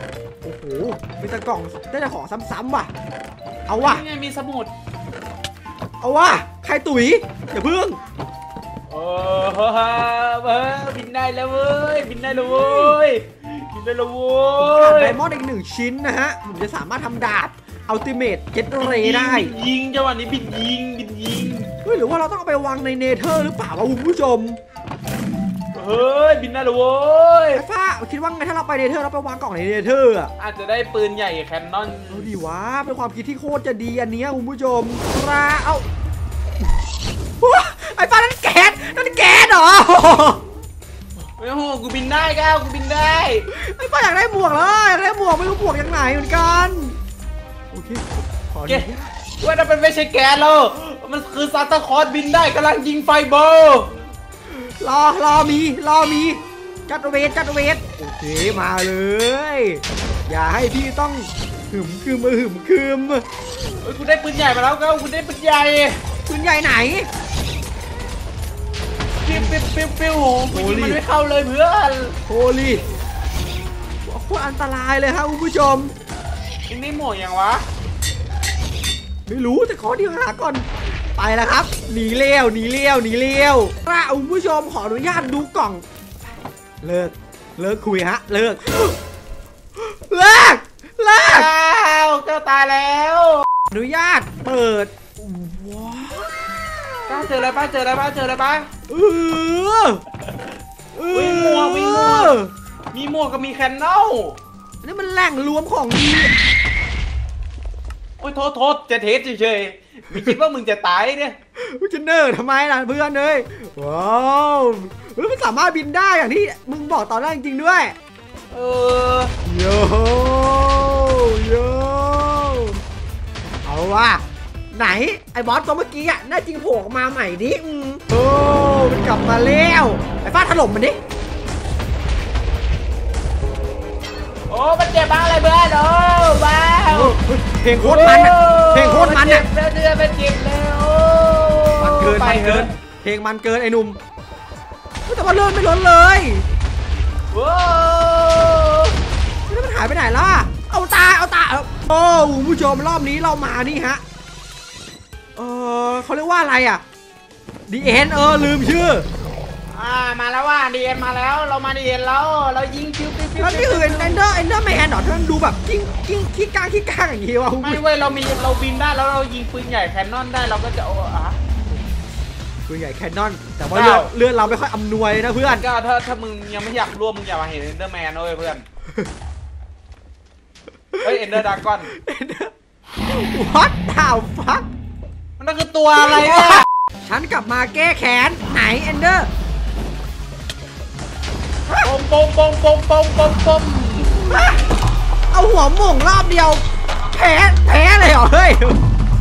โอ้โหมีแต่กล่องได้แต่ของซ้ำๆว่ะ เอาว่ะนี่ไงมีสมุดเอาว่ะใครตุ๋ยอย่าเพิ่งเออเฮ้ยบินได้แล้วเว้ยบินได้แล้วเว้ยบินได้แล้วเว้ขาดยไดมอนด์อีกหนึ่งชิ้นนะฮะผมจะสามารถทำดาบอัลติเมทเจ็ตเรได้บินยิงจังหวะนี้บินยิงบินยิงเฮ้ย หรือว่าเราต้องเอาไปวางในเนเธอร์หรือเปล่าวะคุณผู้ชมเฮ้ยบินได้แล้วเว้ยไอ้ฟ้าคิดว่าไงถ้าเราไปเนเธอร์เราไปวางกล่องในเนเธอร์อะอาจจะได้ปืนใหญ่แคนนอนเอาดีวะเป็นความคิดที่โคตรจะดีอันเนี้ยคุณผู้ชมราเอาว้าไอ้ฟ้านั่นแก๊สนั่นแก๊สเหรอไม่โหกูบินได้ก้าวกูบินได้ไอ้ฟ้าอยากได้หมวกเลยอยากได้หมวกไม่รู้หมวกยังไงเหมือนกันโอเคขอเกดู ว่านั่นเป็นไม่ใช่แกนแล้วมันคือซานตาคลอสบินได้กำลังยิงไฟเบอร์รอรอมีรอมีจัดเวทจัดเวทโอเคมาเลย อย่าให้พี่ต้องหึมคืมหึมคืมเฮ้ยกูได้ปืนใหญ่มาแล้วก้าวกูได้ปืนใหญ่ปืนใหญ่ไหนปิ้วปิ้วปิ้วปิ้วกูยิงมันโอ้ยไม่เข้าเลยเพื่อนโฮลี่โคตรอันตรายเลยครับคุณผู้ชมยิงได้หมวกยังวะ ไม่รู้แต่ขอเดียวหาก่อน ไปแล้วครับ หนีเลี้ยวหนีเลี้ยวหนีเลี้ยวกระคุณผู้ชมขออนุญาตดูกล่อง เลิก เลิกคุยฮะ เลิก เลิก เลิกก้าวเจ้าตายแล้ว อนุญาตเปิด ว้าวก้าวเจออะไรป้าเจออะไรป้าเจออะไรป้าเออเออวิ่งมัววิ่งมัวมีหมวกกับมีแคนนอลอันนี่มันแหล่งรวมของดีโอ้ยโทษโทษจะเทสเฉยๆไม่คิดว่ามึงจะตายเนี่ยมึงจะเนิร์ทำไมล่ะเพื่อนเลยว้าวเฮ้ยมันสามารถบินได้อย่างที่มึงบอกตอนแรกจริงๆด้วย เออโยโยเอาว่ะไหนไอ้บอสตัวเมื่อกี้อะน่าจริงโผล่ออกมาใหม่ดิอืมโอ้มันกลับมาแล้วไอ้ฟ้าถล่มมันดิโอ้มันเจ็บบ้างอะไรเพื่อนโอ้ว้าว เฮ้ยเพลงโคตรมันอะเพลงโคตรมันอะเจ็บแล้วเดือมันเจ็บแล้วโอ้มันเกินไปมันเถเกิอะนเพลงมันเกินไอ้หนุ่มเฮ้ยแต่ว่าเลื่อนไม่ล้นเลยว้าวแล้วมันหายไปไหนล่ะ เอาตายเอาตายเอาโอ้คุณผู้ชมรอบนี้เรามานี่ฮะอเขาเรียกว่าอะไรอะดีเอ็นเออลืมชื่อ อ่ามาแล้วว่าดีเอ็นมาแล้วเรามาดีเอ็นแล้วเรายิงคิวปิ๊วปิ๊วแล้วนี่คือเอนเดอร์เอนเดอร์แมนเหรอที่มันดูแบบกิ้งกิ้งขี้กางขี้กางอย่างงี้วะไม่เว้ยเรามีเราบินได้แล้วเรายิงปืนใหญ่แคนนอนได้เราก็จะโอ้อะปืนใหญ่แคนนอน แต่ว่าเก้าเลือดเลือดเราไม่ค่อยอำนวยนะเพื่อนก็ถ้าถ้ามึงยังไม่อยากร่วมมึงอย่ามาเห็นเอนเดอร์แมนเว้ยเพื่อนเฮ้ยเอนเดอร์ดากอนวัดดาวฟักมันนั่นคือตัวอะไรเนี่ย ฉันกลับมาแก้แค้นไหนเอนเดอร์ ปมปมปมปมปมปมปมเอาหัวหม่งรอบเดียว แพ้แพ้เลยเหรอเฮ้ย